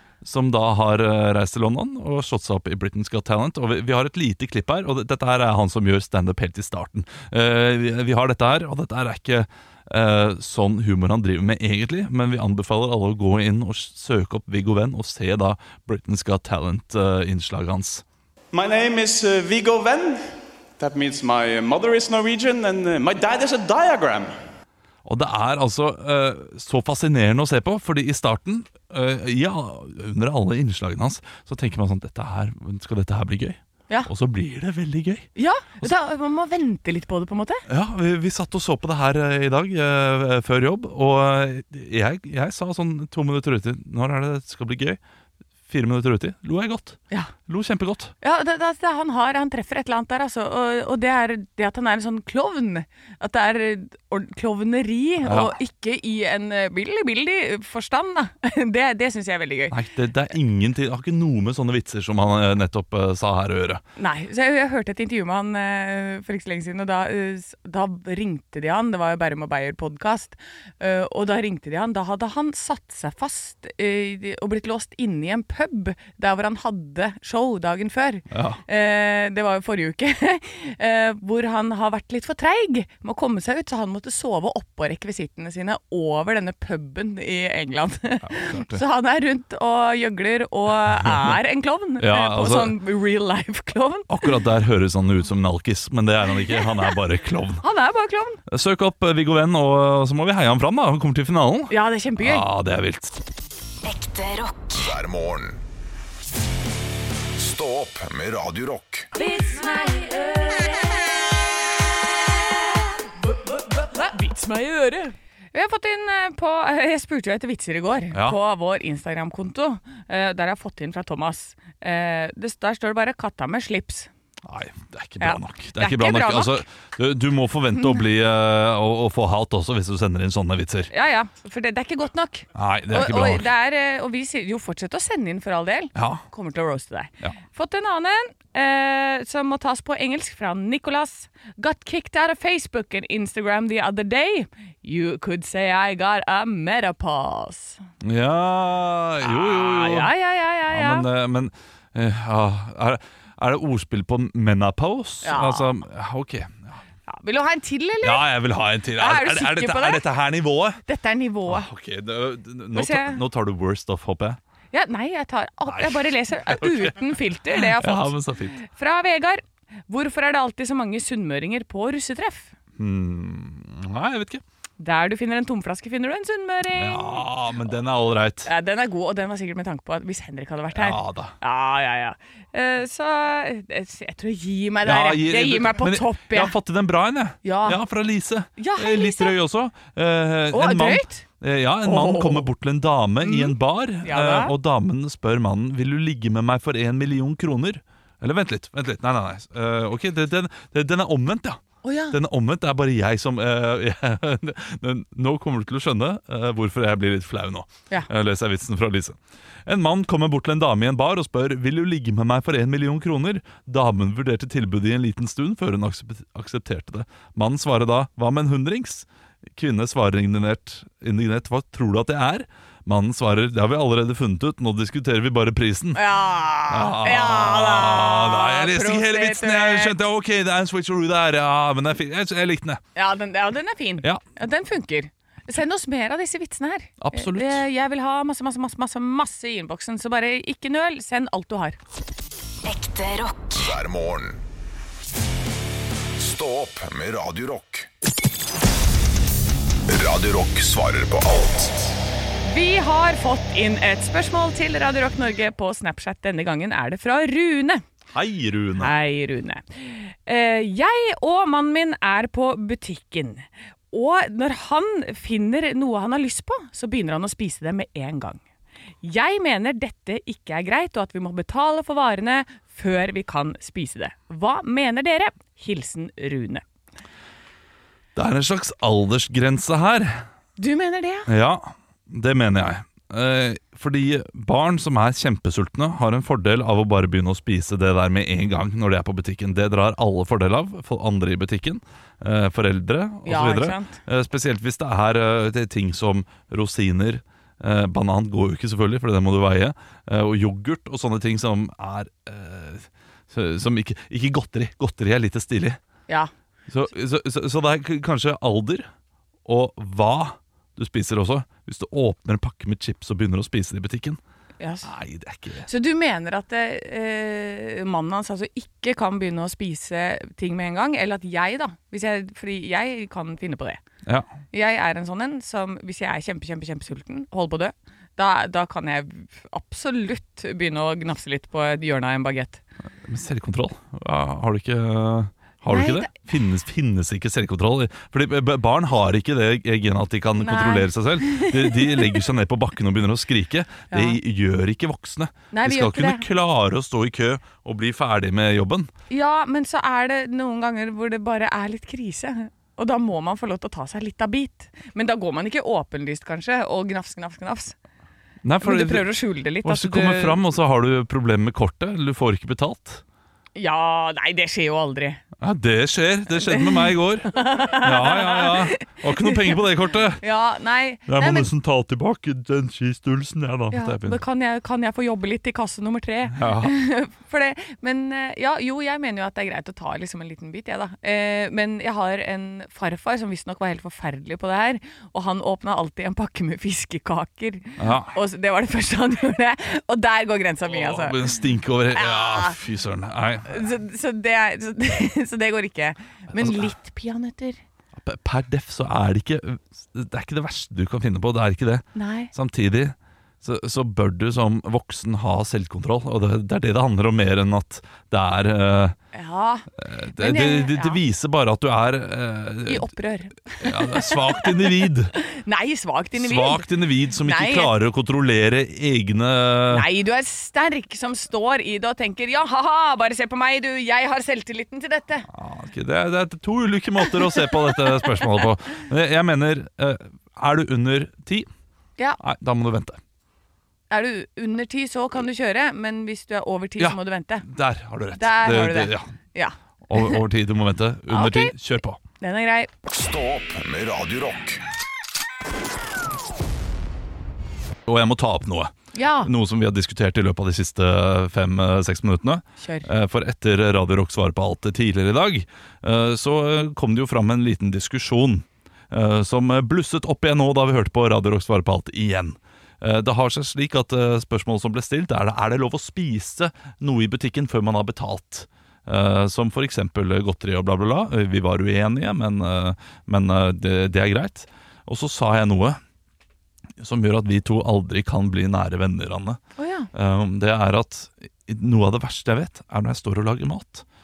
Som da har eh, reist til London og slått seg opp i Britain's Got Talent. Og vi, vi har et lite klipp her, og det, dette her er han som gjør standup helt i starten. Eh, vi, vi har dette her, og dette her er ikke eh, sånn humor han driver med egentlig, men vi anbefaler alle å gå inn og s- søke opp Viggo Venn og se da Britain's Got Talent-innslaget hans. My name is uh, Viggo Venn. That means my mother is Norwegian and uh, my dad is a diagram. Og det er altså eh, så fascinerende å se på, fordi i starten, eh, ja, under alle innslagene hans, så tenker man sånn dette her, Skal dette her bli gøy? Ja. Og så blir det veldig gøy. Ja, da, Man må vente litt på det, på en måte. Ja, vi, vi satt og så på det her eh, i dag eh, før jobb, og eh, jeg, jeg sa sånn to minutter uti Når er det det skal bli gøy? Fire minutter uti lo jeg godt. Ja. Lo kjempegodt. Ja, det, det, det, han, har, han treffer et eller annet der, altså. Og, og det er det at han er en sånn klovn. At det er ord- klovneri, og ikke i en eh, billy-billy-forstand, da. Det, det syns jeg er veldig gøy. Nei, Nei, det, det er ingenting Det har ikke noe med sånne vitser som han eh, nettopp eh, sa her å gjøre. så jeg, jeg hørte et intervju med han eh, for ikke så lenge siden, og da, eh, s- da ringte de han. Det var jo Bærum og Beyer-podkast. og da ringte de han. Da hadde han satt seg fast eh, og blitt låst inne i en pub der hvor han hadde show dagen før. Ja. Eh, det var jo forrige uke. eh, hvor han har vært litt for treig med å komme seg ut, så han måtte sove oppå rekvisittene sine over denne puben i England. så han er rundt og gjøgler og er en klovn. Ja, eh, på altså- Sånn real life-klovn. Akkurat der høres han ut som nalkis, men det er han ikke. Han er bare klovn. Han er bare klovn. Søk opp eh, Viggo Venn, og så må vi heie ham fram. da Han kommer til finalen. Ja, det er kjempegøy. Ja, det er vilt. Ekte rock. Hver morgen. Stå opp med Radio Rock. Vits meg i øret. Vi har fått inn eh, på Jeg spurte jo etter vitser i går Ja. på vår Instagram-konto. Eh, Der har jeg fått inn fra Thomas. Eh, det- Der står det bare 'katta med slips'. Nei, det er ikke bra Ja. nok. Det er ikke bra nok. Altså, du, du må forvente å, bli, eh, å, å få hat også hvis du sender inn sånne vitser. Ja ja, for det, det er ikke godt nok. Nei, det er Og, ikke bra og, nok. det er, eh, og vi sier jo fortsett å sende inn for all del. Ja. Kommer til å roaste deg. Ja. Fått en annen en eh, som må tas på engelsk fra Nicolas. Got kicked out of Facebook and Instagram the other day. You could say I got a metapause. ja, jo, jo, Ah, jo. ja, ja, ja, ja, ja. Ja, men, eh, men eh, ja, er, Er det ordspill på menopause? Ja. Altså, ja, ok. Ja. Vil du ha en til, eller? eh, Ja, jeg vil ha en til. Ja, er du er, sikker dette, på det? er dette her nivået? Dette er nivået. Ok, det- nå, Få se. ta- nå tar du worst off, håper jeg. Ja, nei, jeg tar alt. Jeg bare leser uten filter, det jeg har Ja, fått. men så fint. Fra Vegard. Hvorfor er det alltid så mange sunnmøringer på russetreff? Nei, jeg vet ikke. Der du finner en tomflaske, finner du en sunnmøring. Ja, men den er ålreit. Ja, den er god, og den var sikkert med tanke på at hvis Henrik hadde vært her. Ja da. Ja, ja, ja. Eh, så eh, jeg tror jeg gir meg der. Ja, jeg. jeg gir meg på men topp, Jeg har jeg. fått til den bra en, jeg. Ja. Fra Lise. Ja, hei, Eh, Litt Lise. drøy også. Eh, Å, en mann- drøyt? Eh, Ja, En mann Åh. Mm. kommer bort til en dame i en bar, Ja da. eh, og damen spør mannen Vil du ligge med meg for én million kroner. Eller vent litt. vent litt, Nei, nei, nei. Eh, ok, det, den, det, den er omvendt, ja. Å, ja. Den er omvendt. Det er bare jeg som eh, jeg, den- Nå kommer du til å skjønne eh, hvorfor jeg blir litt flau nå. Ja. Eh, leser jeg vitsen fra Lise. En mann kommer bort til en dame i en bar og spør Vil du ligge med meg for en million kroner. Damen vurderte tilbudet i en liten stund før hun aksep- aksepterte det. Mannen svarer da Hva med en hundrings? Kvinne svarer indignert, indignert Hva tror du at det er? Mannen svarer Det har vi allerede funnet ut, nå diskuterer vi bare prisen. Ja, ja da. Nei, jeg leste ikke hele vitsen. Jeg Prostituert. skjønte ok, det er en switcheroo der. Ja, men jeg, fikk, jeg, jeg likte den, jeg. Ja, den, ja, den er fin. Ja. Den funker. Send oss mer av disse vitsene her. Absolutt. Eh, Jeg vil ha masse, masse, masse, masse, masse i innboksen, så bare ikke nøl. Send alt du har. Ekte rock. hver morgen. Stå opp med Radio Rock. Radio Rock svarer på alt Vi har fått inn et spørsmål til Radio Rock Norge på Snapchat. Denne gangen er det fra Rune. Hei, Rune. Hei, Rune. Eh, jeg og mannen min er på butikken. Og når han finner noe han har lyst på, så begynner han å spise det med en gang. Jeg mener dette ikke er greit, og at vi må betale for varene før vi kan spise det. Hva mener dere? Hilsen Rune. Det er en slags aldersgrense her. Du mener det? Ja, det mener jeg. Eh, fordi barn som er kjempesultne, har en fordel av å bare begynne å spise det der med en gang når de er på butikken. Det drar alle fordel av. For andre i butikken, eh, foreldre Ja, osv. ikke sant? Eh, spesielt hvis det er eh, det er ting som rosiner eh, Banan går jo ikke, selvfølgelig, for det må du veie. eh, og yoghurt og sånne ting som er eh, så- Som ikke, ikke godteri. Godteri er lite stilig. Ja. Så, så, så, så det er k- kanskje alder og hva du spiser også. Hvis du åpner en pakke med chips og begynner å spise det i butikken ja. s- Nei, det er ikke det. Så du mener at eh, mannen hans altså ikke kan begynne å spise ting med en gang? Eller at jeg, da? Hvis jeg, fordi jeg kan finne på det. Ja. Jeg er en sånn en som hvis jeg er kjempe, kjempe, kjempesulten, holder på å dø, da, da kan jeg absolutt begynne å gnafse litt på et hjørne av en bagett. Men selvkontroll? Ja, Har du ikke har du Nei, ikke det? Finnes, finnes ikke selvkontroll? Fordi b- b- Barn har ikke det genet at de kan Nei. kontrollere seg selv. De, de legger seg ned på bakken og begynner å skrike. Det gjør ikke voksne. Nei, vi de skal gjør ikke kunne klare å stå i kø og bli ferdig med jobben. Ja, men så er det noen ganger hvor det bare er litt krise. Og da må man få lov til å ta seg litt av bit. Men da går man ikke åpenlyst, kanskje, og gnafs, gnafs, gnafs. Nei, Men du prøver å skjule det litt. Hvis at du kommer du- fram, og så har du problemer med kortet, eller du får ikke betalt Ja, nei, det skjer jo aldri. Ja, det skjer. Det skjedde med meg i går. Ja, ja, ja. Har ikke noe penger på det kortet. Ja, nei, Jeg nei må men, nesten ta tilbake den skistulsen, jeg, da. ja, måtte jeg men begynne. kan, jeg, kan jeg få jobbe litt i kasse nummer tre? Ja. For det, men eh, ja, jo, jeg mener jo at det er greit å ta liksom en liten bit, jeg da. Eh, men jeg har en farfar som visstnok var helt forferdelig på det her. Og han åpna alltid en pakke med fiskekaker. Ja. Og s- det var det første han gjorde. Og der går grensa mi, Åh, altså. men Stink over he- Ja. Ja, fy søren. Nei. Så, så, det, er- så, det- så det går ikke. Men Altså, litt peanøtter. P- Per def så er det ikke Det er ikke det verste du kan finne på. Det er ikke det. Nei. Samtidig så, så bør du som voksen ha selvkontroll, og det, det er det det handler om mer enn at det er eh, Ja. det, Men det, jeg- det, det ja. viser bare at du er I eh, opprør. ja, det er svakt individ. Nei, svakt individ. Svakt individ som ikke Nei. klarer å kontrollere egne Nei, du er sterk som står i det og tenker ja, ha-ha, bare se på meg, du, jeg har selvtilliten til dette. Ja, ok, det, er, det er to ulike måter å se på dette spørsmålet på. Men Jeg, jeg mener eh, Er du under ti? Ja. Nei, da må du vente. Er du under ti, så kan du kjøre, men hvis du er over ti, Ja. så må du vente. Der har du rett. Der har du det. ja. Ja, Over, over tid, du må vente. Under Ok. tid, kjør på. den er grei. Stå opp med Radio Rock Og jeg må ta opp noe. Ja. Noe som vi har diskutert i løpet av de siste fem-seks minuttene. Kjør. Eh, For etter Radio Rock svarer på alt tidligere i dag, eh, så eh, kom det jo fram en liten diskusjon eh, som eh, blusset opp igjen nå da vi hørte på Radio Rock svarer på alt igjen. Eh, Det har seg slik at eh, spørsmålet som ble stilt, er det, er det lov å spise noe i butikken før man har betalt? Eh, som for eksempel godteri og bla bla bla. Eh, Vi var uenige, men, eh, men eh, det, det er greit. Og så sa jeg noe som gjør at vi to aldri kan bli nære venner, Anne. Å ja. Um, Det er at noe av det verste jeg vet, er når jeg står og lager mat.